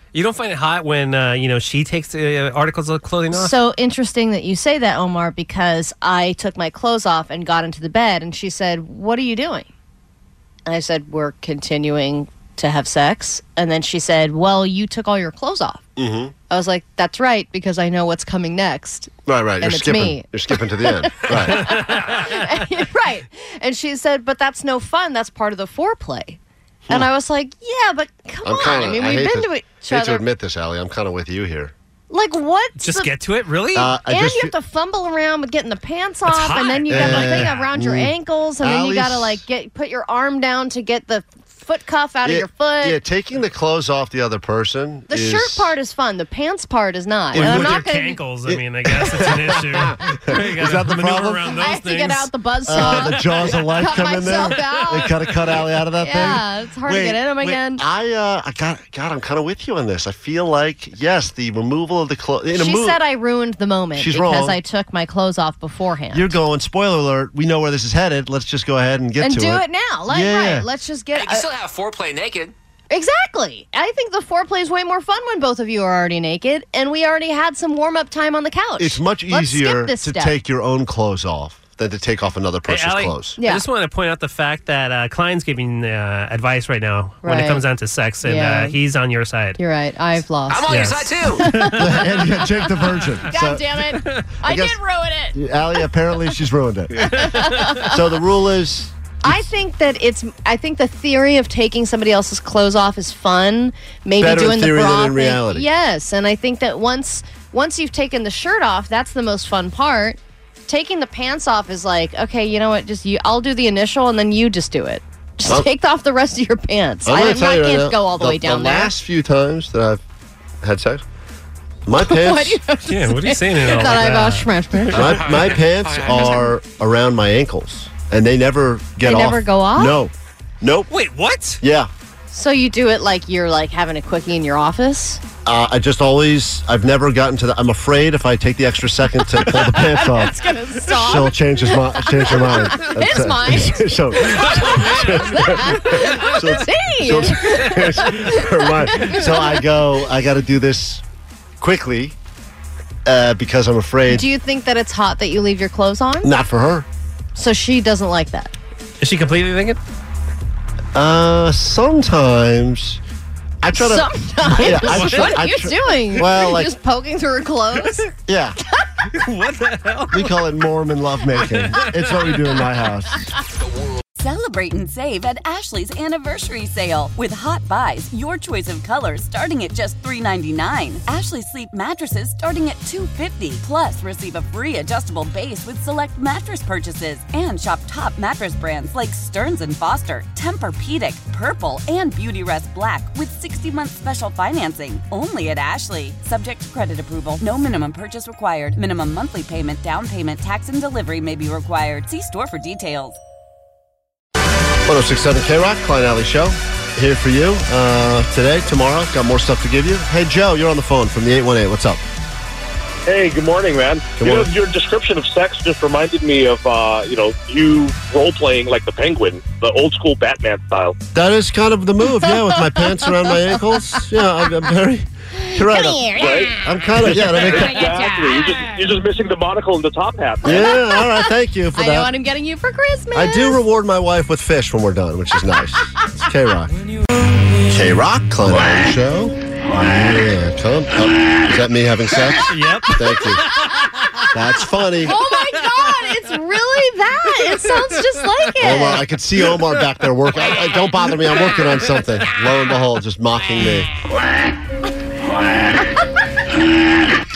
You don't find it hot when uh, you know she takes the uh, articles of clothing off? So interesting that you say that, Omar, because I took my clothes off and got into the bed, and she said, What are you doing? And I said, We're continuing to have sex. And then she said, Well, you took all your clothes off. Mm-hmm. I was like, That's right, because I know what's coming next. Right, right. You're it's skipping. me. You're skipping to the end. Right. right. And she said, But that's no fun. That's part of the foreplay. And I was like, Yeah, but come I'm on. kind of. I mean, we've hate been to, to e-, each hate to other. admit this, Allie. I'm kind of with you here. like, what? Just get to it, really? Uh, I and just you fe- have to fumble around with getting the pants off, hot. and then you got the Yeah. Mm. thing around your ankles, and then you Alice- got to like get put your arm down to get the foot cuff out yeah, of your foot. Yeah, taking the clothes off the other person. the is- shirt part is fun. The pants part is not. with And I'm your not going to. cankles, I mean, I guess it's an issue. you Is gotta that the maneuver problem? around I those have to things. get out the buzzsaw. Uh, the jaws of life Cut come in there. myself out. They cut a cut Allie out of that thing. Yeah, it's hard to get in Oh 'em again. I uh, I got God. I'm kind of with you on this. I feel like yes, the removal of the clothes. she said I ruined the moment She's because wrong. I took my clothes off beforehand. You're going. Spoiler alert. We know where this is headed. Let's just go ahead and get and to do it. it. now. Like, Yeah. right. Let's just get. You can still have foreplay naked. Exactly. I think the foreplay is way more fun when both of you are already naked, and we already had some warm up time on the couch. It's much Let's skip easier to this step. take your own clothes off than to take off another Hey, person's Allie, clothes. Yeah. I just want to point out the fact that uh, Klein's giving uh, advice right now when it Right. comes down to sex, and Yeah. uh, he's on your side. You're right. I've lost. I'm on Yes. your side too. and you got Jake the Virgin. God damn it! I, guess- did ruin it. Allie, apparently she's ruined it. so the rule is I think that it's. I think the theory of taking somebody else's clothes off is fun. Maybe Better in doing theory the than bra in thing. reality. Yes, and I think that once once you've taken the shirt off, that's the most fun part. Taking the pants off is like, okay, you know what? Just you. I'll do the initial, and then you just do it. Just Well- take off the rest of your pants. I'm I gonna am tell not you going right to now, go all the, way down there. last few times that I've had sex, my pants, Yeah, what are you saying? I oh That thought I like lost that? smash smash. my, my pants are around my ankles, and they never get They off. never go off? No, nope. Wait, what? Yeah, So you do it like you're like having a quickie in your office? Uh, I just always, I've never gotten to the. I'm afraid if I take the extra second to pull the pants off, gonna stop. she'll change his mind. Change her mind. It's That's- mine. she'll, she'll- she'll change her mind. So I go. I got to do this quickly uh, because I'm afraid. Do you think that it's hot that you leave your clothes on? Not for her. So she doesn't like that. Is she completely thinking? Uh, sometimes I try to. Sometimes. Yeah, I tr- what I are you tr- doing? Well, like- just poking through her clothes. Yeah. What the hell? We call it Mormon lovemaking. It's what we do in my house. Celebrate and save at Ashley's anniversary sale with hot buys, your choice of colors starting at just $3.99. Ashley Sleep mattresses starting at $2.50. Plus, receive a free adjustable base with select mattress purchases and shop top mattress brands like Stearns and Foster, Tempur-Pedic, Purple, and Beautyrest Black with 60-month special financing only at Ashley. Subject to credit approval, no minimum purchase required. Minimum monthly payment, down payment, tax, and delivery may be required. See store for details. 1067 K Rock, Klein Alley Show. Here for you uh, today, tomorrow. Got more stuff to give you. Hey, Joe, you're on the phone from the 818. What's up? Hey, good morning, man. Good you morning. know, your description of sex just reminded me of, uh, you know, you role playing like the penguin, the old school Batman style. That is kind of the move, yeah, with my pants around my ankles. Yeah, I'm, I'm very. You're right. I'm, Right? I'm kind of, yeah, that make that- Exactly. You're just, you're just missing the monocle and the top hat. yeah, all right, thank you for I know that. what I'm getting you for Christmas. I do reward my wife with fish when we're done, which is nice. It's K Rock. K Rock Clinic Show. Yeah, come. Oh, is that me having sex? Yep. Thank you. That's funny. Oh my God! It's really that. It sounds just like it. Omar, I could see Omar back there working. I, I- don't bother me. I'm working on something. Lo and behold, just mocking me.